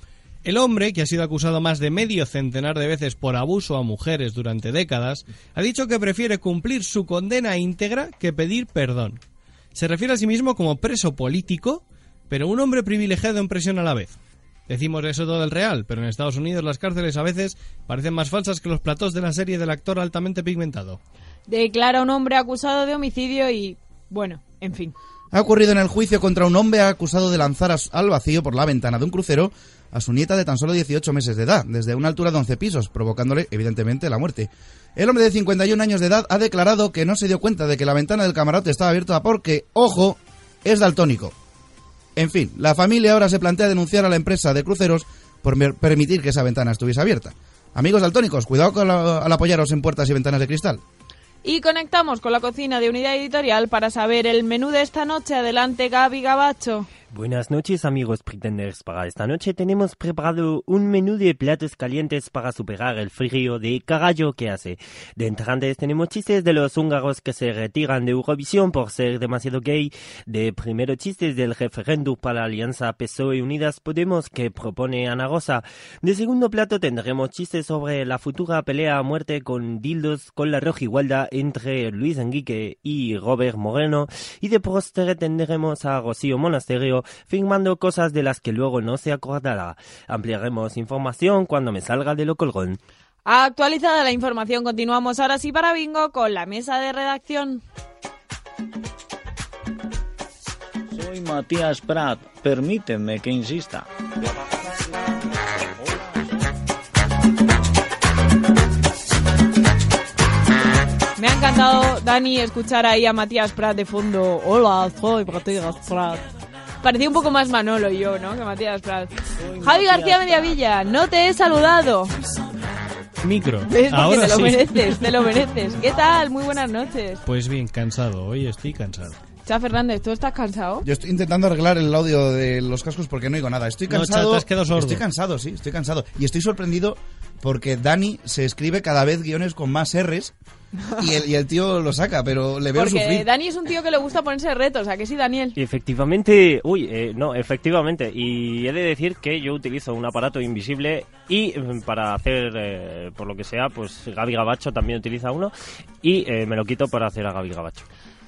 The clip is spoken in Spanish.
El hombre, que ha sido acusado más de medio centenar de veces por abuso a mujeres durante décadas, ha dicho que prefiere cumplir su condena íntegra que pedir perdón. Se refiere a sí mismo como preso político, pero un hombre privilegiado en prisión a la vez. Decimos eso todo el real, pero en Estados Unidos las cárceles a veces parecen más falsas que los platós de la serie del actor altamente pigmentado. Declara un hombre acusado de homicidio y, bueno, en fin. Ha ocurrido en el juicio contra un hombre acusado de lanzar a su- al vacío por la ventana de un crucero a su nieta de tan solo 18 meses de edad, desde una altura de 11 pisos, provocándole, evidentemente, la muerte. El hombre de 51 años de edad ha declarado que no se dio cuenta de que la ventana del camarote estaba abierta porque, ojo, es daltónico. En fin, la familia ahora se plantea denunciar a la empresa de cruceros por mer- permitir que esa ventana estuviese abierta. Amigos daltónicos, cuidado con la- al apoyaros en puertas y ventanas de cristal. Y conectamos con la cocina de Unidad Editorial para saber el menú de esta noche. Adelante, Gaby Gabacho. Buenas noches amigos pretenders. Para esta noche tenemos preparado un menú de platos calientes para superar el frío de carajo que hace. De entrantes tenemos chistes de los húngaros que se retiran de Eurovisión por ser demasiado gay. De primero chistes del referéndum para la alianza PSOE E Unidas Podemos que propone Ana Rosa. De segundo plato tendremos chistes sobre la futura pelea a muerte con dildos con la roja igualda entre Luis Enrique y Robert Moreno. Y de postre tendremos a Rocío Monasterio firmando cosas de las que luego no se acordará. Ampliaremos información cuando me salga de lo colgón. Actualizada la información, continuamos ahora sí para Bingo con la mesa de redacción. Soy Matías Prat. Permíteme que insista. Me ha encantado, Dani, escuchar ahí a Matías Prat de fondo. Hola, soy Matías Prat. Parecía un poco más Manolo yo, ¿no? Que Matías Prat. Javi García Mediavilla, no te he saludado. Micro. ¿Ves? Porque Ahora te lo sí. mereces, te lo mereces. ¿Qué tal? Muy buenas noches. Pues bien, cansado. Hoy estoy cansado. Cha Fernández, ¿tú estás cansado? Yo estoy intentando arreglar el audio de los cascos porque no oigo nada. Estoy No, cansado. chat, te has quedado sordo. Estoy cansado, sí, estoy cansado. Y estoy sorprendido porque Dani se escribe cada vez guiones con más R's y el, y el tío lo saca, pero le veo Porque sufrir. Dani es un tío que le gusta ponerse retos, ¿a que sí, Daniel? Efectivamente, uy, eh, no, efectivamente. Y he de decir que yo utilizo un aparato invisible y mm, para hacer, eh, por lo que sea, pues Gaby Gabacho también utiliza uno y eh, me lo quito para hacer a Gaby Gabacho.